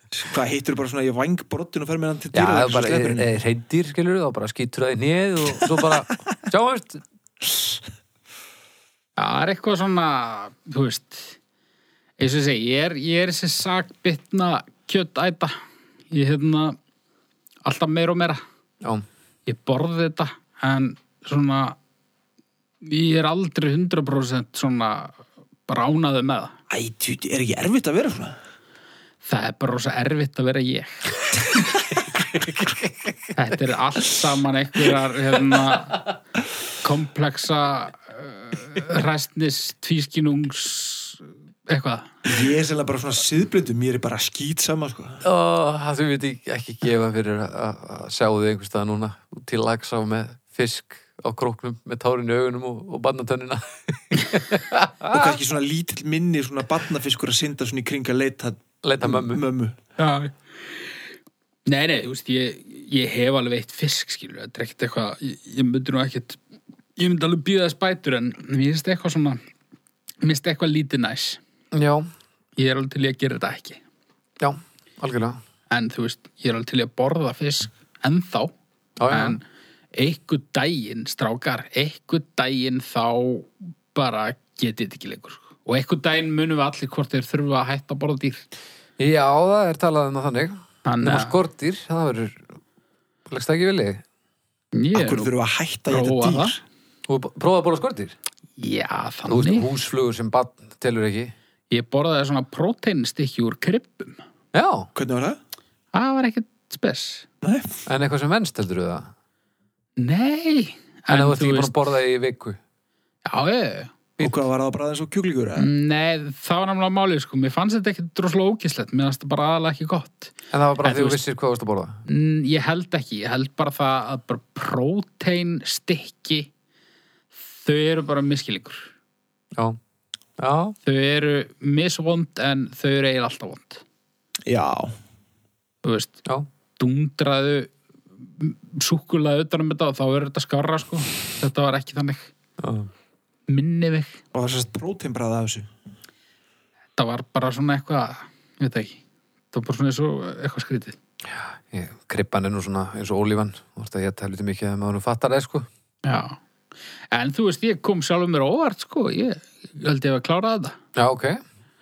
Hvað hittur bara svona í vangbrottinu og fer með hann til Já, dýra? það er bara eh, reyndir, skilur þá bara skýtur það í nýð og svo bara sjáumst, Já, það er eitthvað svona, þú veist, eins og ég segi, ég er, ég er þessi sakbytna kjötæta. Ég hérna, alltaf meira og meira. já, Ég borði þetta, en svona, ég er aldrei 100% svona bránaði með það. Æ, tjú, er ekki erfitt að vera svona? Það er bara rosa erfitt að vera ég. Þetta er allt saman einhverjar hérna, komplexa uh, ræstnis, tvískinungs, eitthvað. Ég er sérlega bara svona siðblindum, ég er bara skýt sama, sko. Ó, það þú veit ekki, ekki gefa fyrir að- að að sjá þig einhvers staðar núna til lagsa með fisk á króknum með tárin í augunum og, og barnatönnina Og Ah. kannski svona lítill minni, svona barnafiskur að synda svona í kring að leita leita mömmu mömmu. Já. Nei, nei, þú veist, ég, ég hef alveg eitt fisk, skilur, þetta er ekkert eitthvað, ég, ég myndi nú ekkert, ég myndi alveg býða þess bætur, en mér finnst eitthvað svona, mér finnst eitthvað lítið næs. Já, Ég er alveg til í að gera þetta ekki. já, algjörlega En þú veist, ég er alveg til í að borða fisk ennþá, Já, já, en einhver daginn, strákar, einhver daginn þá bara getið þetta ekki lengur, sko. Og einhver daginn munum við allir hvort þeir þurfa að hætta að borða dýr. já, það er talað um það þannig Þannig Nú að- skortir, það verður leggst það ekki viljið Ég er Akkur nú- þurfum við að hætta að prófa geta dýr? það. Þú hefur prófað að bóla skortir? Já, Þú veist, þannig. húsflugur sem barn telur ekki Ég borðaði svona próteinstykki úr kryppum. Já, Hvernig var það? Það var ekkert spes. Nei, en eitthvað sem venst heldur það Nei. En, þú ert ekki búin að borða í viku Já, ég. og hvað var það bara eins og kjúklingur? Mm. eða? Nei, það var náttúrulega málið, sko. Mér fannst þetta ekkert droslega ókislegt. Mér fannst þetta bara aðalega ekki gott. En það var bara En því þú þú vissir hvað þú varst að borða Mm, Ég held ekki. Ég held bara það að bara próteinstykki, þau eru bara miskilíkur. Já, já, Þau eru misvond en þau eru eiginlega alltaf vond. Já, Þú veist, já dundraðu súkulega utan um þetta og þá verður þetta skarra, sko. Þetta var ekki þannig. Já. minni mig og það er sérst próteinbræða af þessu. það var bara svona eitthvað ég veit það ekki, það var bara svona eins og eitthvað skrítið Ég, kribban er nú svona eins og ólífan þú vorst að hétta helviti mikið að maður fattar það sko já, en þú veist ég kom sjálfur mér á óvart sko ég ég held ég að klára þetta, já ok já,